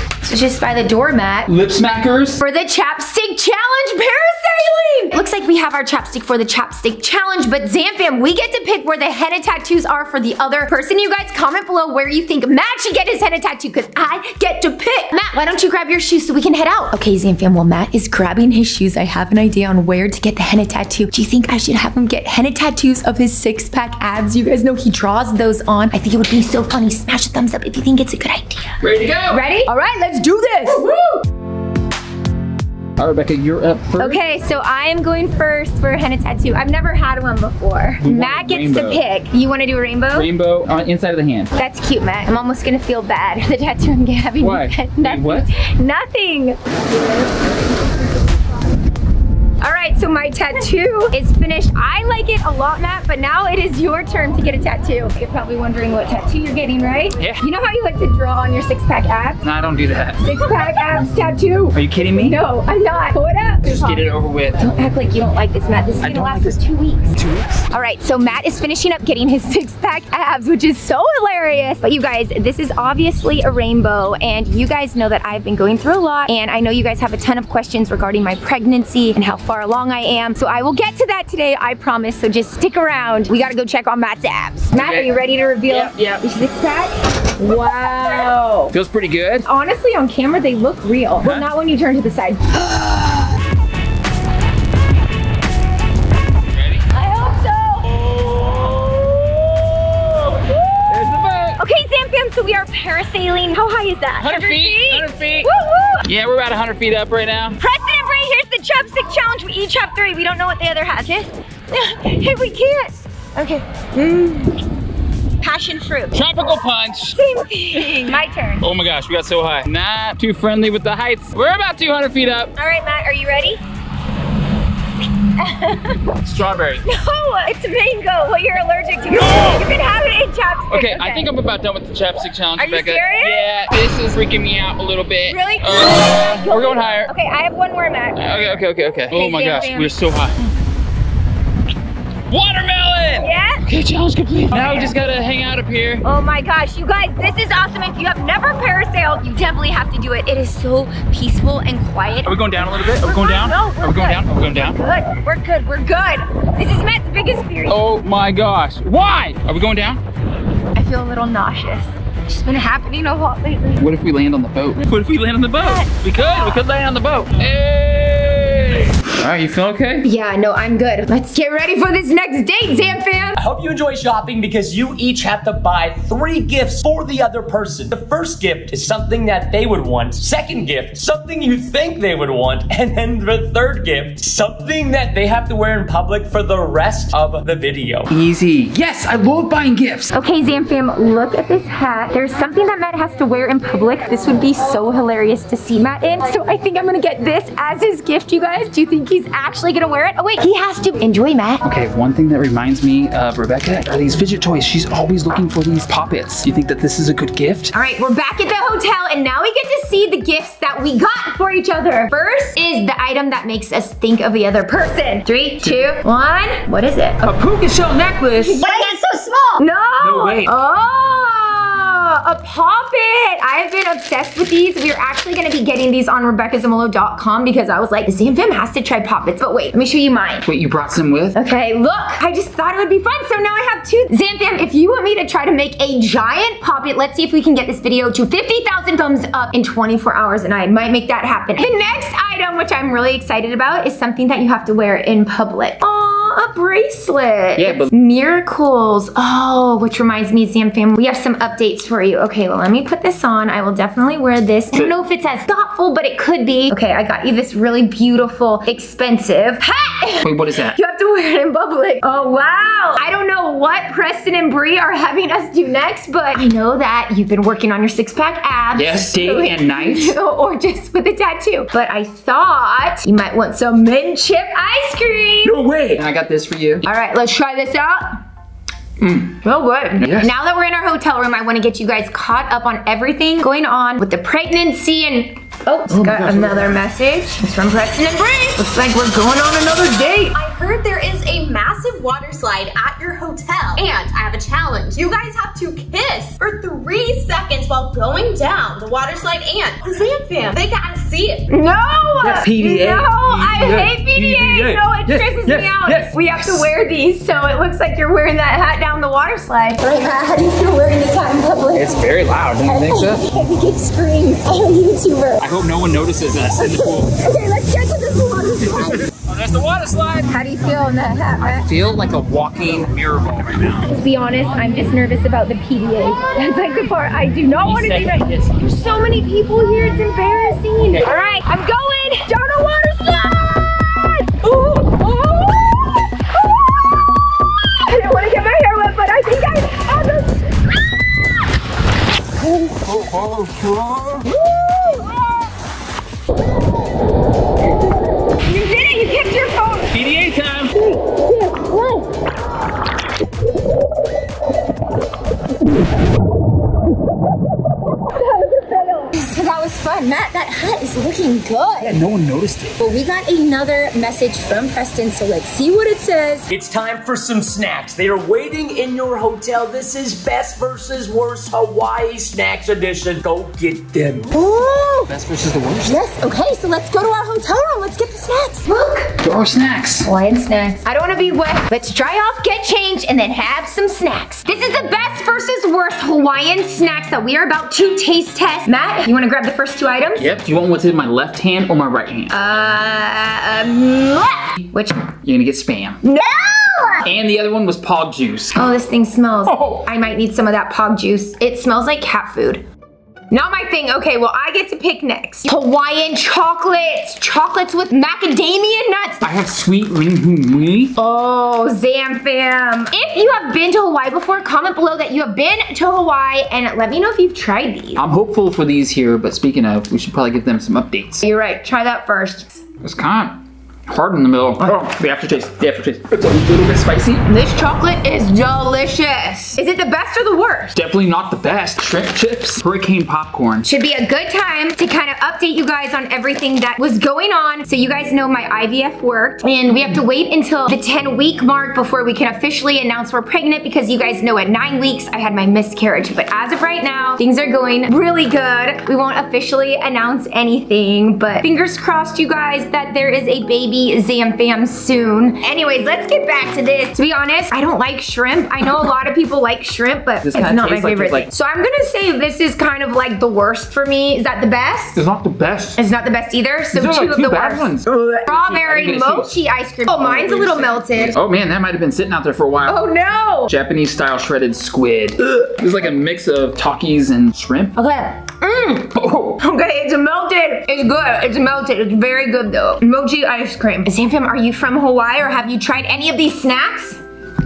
It's just by the doormat. Lip smackers? for the chapstick challenge parasailing. Looks like we have our chapstick for the chapstick challenge, but Zamfam, we get to pick where the henna tattoos are for the other person. You guys comment below where you think Matt should get his henna tattoo because I get to pick. Matt, why don't you grab your shoes so we can head out? Okay, Zamfam, while Matt is grabbing his shoes, I have an idea on where to get the henna tattoo. Do you think I should have him get henna tattoos of his six pack abs? You guys know he draws those on. I think it would be so funny. Smash a thumbs up if you think it's a good idea. Ready to go? Ready? All right, let's do this. All right, Rebecca, you're up first. Okay, so I am going first for a henna tattoo. I've never had one before. Matt gets to pick. You want to do a rainbow? Rainbow on inside of the hand. That's cute, Matt. I'm almost gonna feel bad. The tattoo I'm having. Why? Nothing. Wait, what? Nothing. All right, so my tattoo is finished. I like it a lot, Matt, but now it is your turn to get a tattoo. You're probably wondering what tattoo you're getting, right? Yeah. You know how you like to draw on your six-pack abs? No, I don't do that. Six-pack abs tattoo. Are you kidding me? No, I'm not. Pull it up. Just get it over with. Don't act like you don't like this, Matt. This is gonna last like this. two weeks. Two weeks. All right, so Matt is finishing up getting his six-pack abs, which is so hilarious. But you guys, this is obviously a rainbow, and you guys know that I've been going through a lot, and I know you guys have a ton of questions regarding my pregnancy and how far along I am. So I will get to that today, I promise. So just stick around. We gotta go check on Matt's abs. Matt, Okay. are you ready to reveal Yep, yep. your six-pack? Wow. Feels pretty good. Honestly, on camera, they look real, but Huh? not when you turn to the side. I hope so. There's the boat. Okay, Sam so we are parasailing. How high is that? 100 feet. 100 feet. Woo woo! Yeah, we're about 100 feet up right now. Preston here's the chapstick challenge. We each have three. We don't know what the other has. Yes? hey, we can't. Okay. Mm. Passion fruit. Tropical punch. Same thing. My turn. Oh my gosh, we got so high. Not too friendly with the heights. We're about 200 feet up. All right, Matt, are you ready? Strawberry. No, it's mango. What you're allergic to. No! You can have it in chapstick. Okay, I think I'm about done with the chapstick challenge, Are you serious? Yeah, this is freaking me out a little bit. Really? Uh, we're going higher. Okay, I have one more, Matt. Okay, okay, okay, okay. Oh my gosh, we're so high. Watermelon! Yeah? Okay, challenge complete. Now we just gotta hang out up here. Oh my gosh, you guys, this is awesome. If you have never parasailed, you definitely have to do it. It is so peaceful and quiet. Are we going down a little bit? Are we going down? No, we're Are we going good. down? Are we going down? Good, we're good, we're good. This is Matt's biggest fear. Oh my gosh. Why? Are we going down? I feel a little nauseous. It's just been happening a lot lately. What if we land on the boat? What if we land on the boat? We could. We could land on the boat. Hey! All right, you feel okay? Yeah, no, I'm good. Let's get ready for this next date, Zam fam. I hope you enjoy shopping because you each have to buy three gifts for the other person. The first gift is something that they would want. Second gift, something you think they would want. And then the third gift, something that they have to wear in public for the rest of the video. Easy. Yes, I love buying gifts. Okay, Zam fam, look at this hat. There's something that Matt has to wear in public. This would be so hilarious to see Matt in. So I think I'm gonna get this as his gift, you guys. Do you think he's actually gonna wear it? Oh wait, he has to. Enjoy, Matt. Okay, one thing that reminds me of Rebecca are these fidget toys. She's always looking for these poppets. You think that this is a good gift? All right, we're back at the hotel and now we get to see the gifts that we got for each other. First is the item that makes us think of the other person. Three, two, one. What is it? A puka shell necklace. But it's so small. No! No way. Oh, a poppet. I've been obsessed with these. We are actually gonna be getting these on RebeccaZamolo.com because I was like, Zam Fam has to try poppets. But wait, let me show you mine. Wait, you brought some with? Okay, look, I just thought it would be fun. So now I have two. Zamfam, if you want me to try to make a giant poppet, let's see if we can get this video to 50,000 thumbs up in 24 hours and I might make that happen. The next item, which I'm really excited about, is something that you have to wear in public. Aw, a bracelet. Yeah, but- Miracles. Oh, which reminds me, Zamfam, we have some updates for you. Okay, well, let me put this on. I will definitely wear this. I don't know if it's as thoughtful, but it could be. Okay, I got you this really beautiful, expensive hat. Wait, what is that? You have to wear it in public. Oh, wow. I don't know what Preston and Bree are having us do next, but I know that you've been working on your six pack abs. Yes, day and night. or just with a tattoo. But I thought you might want some mint chip ice cream. No way. And I got this for you. All right, let's try this out. Oh, good. Yes. Now that we're in our hotel room, I want to get you guys caught up on everything going on with the pregnancy and. Oh, it's got another message. It's from Preston and Bree. Looks like we're going on another date. I heard there is a massive water slide at your hotel, and I have a challenge. You guys have to kiss for three seconds while going down the water slide, and the Zam fam, they gotta see it. No! PDA. No, I PDA. hate PDA. PDA. No, it Yes, stresses yes, me out. yes, we have to wear these, so it looks like you're wearing that hat down the water slide. Right, Matt, how do you feel wearing this hat in public? It's very loud, don't you think so? I think it screams. I'm a YouTuber. I hope no one notices us in the pool. Okay, let's get to this water slide. Oh, there's the water slide. How do you feel in that hat, Matt? I feel like a walking mirror ball right now. To be honest, I'm just nervous about the PDA. That's like the part I do not want to do that. There's so many people here, it's embarrassing. All right, I'm going down a water slide. Ooh, ooh, ooh. I don't want to get my hair wet, but I think I have this. You it, your phone. PDA time. So that was fun. Matt, that hat is looking good. Yeah, no one noticed it. Well, we got another message from Preston, so let's see what it says. It's time for some snacks. They are waiting in your hotel. This is best versus worst Hawaii Snacks Edition. Go get them. Oh, Best versus the worst. yes. Okay, so let's go to our hotel room. Let's get the snacks. Look. There are snacks. Hawaiian snacks. I don't want to be wet. Let's dry off, get changed, and then have some snacks. This is the best versus worst Hawaiian snacks that we are about to taste test. Matt, you want to grab the first two items? Yep. Do you want what's in my left hand or my right hand? Uh, um. Which? You're gonna get spam. No! And the other one was pog juice. Oh, this thing smells. Oh. I might need some of that pog juice. It smells like cat food. Not my thing. Okay, well, I get to pick next. Hawaiian chocolates. Chocolates with macadamia nuts. I have sweet ring Oh, Zam fam. If you have been to Hawaii before, comment below that you have been to Hawaii and let me know if you've tried these. I'm hopeful for these here, but speaking of, we should probably give them some updates. You're right. Try that first. It's kind of hard in the middle. Oh, the aftertaste, the aftertaste. It's a little bit spicy. This chocolate is delicious. Is it the best or the worst? Definitely not the best. Shrimp chips, hurricane popcorn. Should be a good time to kind of update you guys on everything that was going on so you guys know my IVF worked. And we have to wait until the 10 week mark before we can officially announce we're pregnant because you guys know at nine weeks I had my miscarriage. But as of right now, things are going really good. We won't officially announce anything, but fingers crossed you guys that there is a baby maybe Zam Fam soon. Anyways, let's get back to this. To be honest, I don't like shrimp. I know a lot of people like shrimp, but This it's not my tastes like favorite. like- so I'm gonna say this is kind of like the worst for me. Is that the best? It's not the best. It's not the best either. So two like of two the worst. ones. I Strawberry didn't get a mochi ice cream. Oh, mine's a a little melted. Oh man, that might have been sitting out there for a while. Oh no! Japanese style shredded squid. This is like a mix of Takis and shrimp. Okay. Mmm. Oh, Okay, it's melted. It's good. It's melted. It's very good though. Mochi ice cream. Zamfam, are you from Hawaii or have you tried any of these snacks?